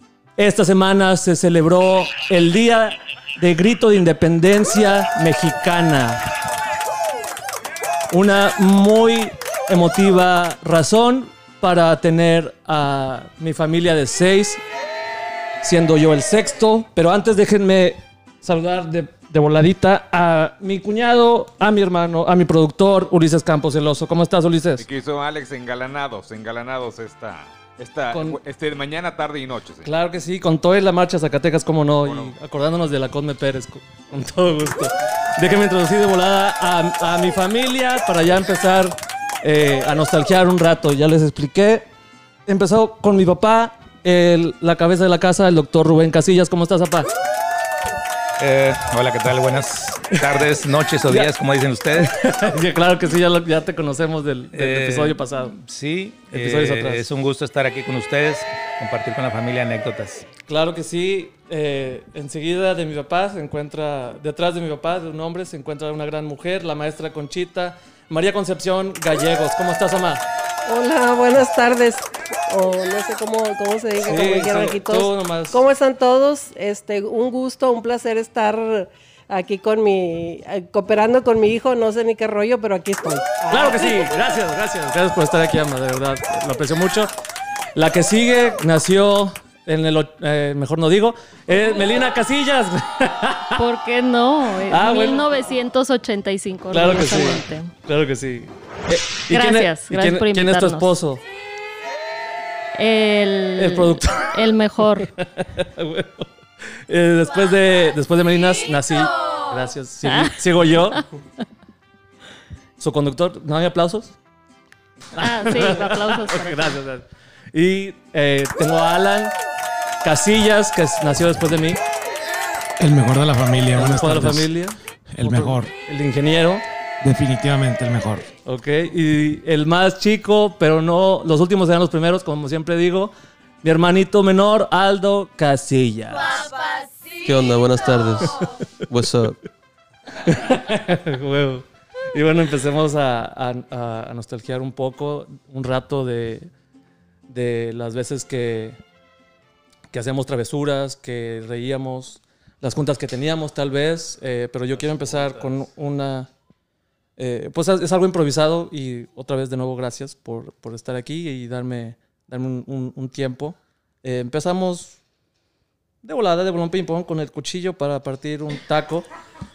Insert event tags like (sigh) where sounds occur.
Esta semana se celebró el Día de Grito de Independencia Mexicana. Una muy emotiva razón para tener a mi familia de seis, siendo yo el sexto. Pero antes déjenme saludar de, de voladita a mi cuñado, a mi hermano, a mi productor, Ulises Campos el Oso. ¿Cómo estás, Ulises? Aquí hizo Alex engalanados, engalanados esta, esta, Con- este mañana, tarde y noche. señor. Claro que sí, con toda la marcha Zacatecas, cómo no, Cómo y acordándonos de la Cosme Pérez, co- con todo gusto. Déjenme introducir de volada a, a mi familia para ya empezar eh, a nostalgiar un rato. Ya les expliqué. Empezó con mi papá, el- la cabeza de la casa, el doctor Rubén Casillas. ¿Cómo estás, papá? (laughs) Eh, hola, ¿qué tal? Buenas tardes, noches o días, como dicen ustedes. Sí, claro que sí, ya, lo- ya te conocemos del, del Eh, episodio pasado. Sí, Episodios eh, atrás. es un gusto estar aquí con ustedes, compartir con la familia anécdotas. Claro que sí. eh, enseguida de mi papá se encuentra, detrás de mi papá, de un hombre, se encuentra una gran mujer, la maestra Conchita, María Concepción Gallegos. ¿Cómo estás, Amá? Hola, buenas tardes. O no sé cómo, cómo se diga, Sí, como dijeron tú- aquí tú todos. nomás. ¿Cómo están todos? Este, un gusto, un placer estar aquí con mi, eh, cooperando con mi hijo, no sé ni qué rollo, pero aquí estoy. Ah, Claro que sí, gracias, gracias. Gracias por estar aquí, Ama, de verdad. Lo aprecio mucho. La que sigue nació en el. och- eh, mejor no digo. eh, Melina Casillas. ¿Por qué no? Eh, (laughs) Ah, bueno. 1985. claro que sí. orgullosamente. Claro que sí. Eh, ¿y quién es- Gracias, y gracias quién- por ¿Quién es tu invitarnos. esposo? El, El productor. (laughs) El mejor. Ah, Eh, después, de, después de Melina nací. Gracias. Sigo, sigo yo. Su conductor. ¿No hay aplausos? Ah, sí, aplausos. (laughs) para- Gracias. gracias. Y eh, tengo a Alan Casillas, que es- nació después de mí. El mejor de la familia, El buenas mejor de la tardes. familia. El Otro- mejor. El ingeniero. Definitivamente el mejor. Ok. Y el más chico, pero no. Los últimos eran los primeros, como siempre digo. Mi hermanito menor, Aldo Casillas. ¿Qué onda? Buenas tardes. What's up? (laughs) Huevo. Y bueno, empecemos a, a- a- a nostalgiar un poco, un rato de, de las veces que, que hacemos travesuras, que reíamos, las juntas que teníamos tal vez, eh, pero yo quiero empezar con una... eh, pues es es algo improvisado y otra vez de nuevo gracias por, por estar aquí y darme, darme un, un- un tiempo. Eh, empezamos de volada, de bolón ping-pong con el cuchillo para partir un taco.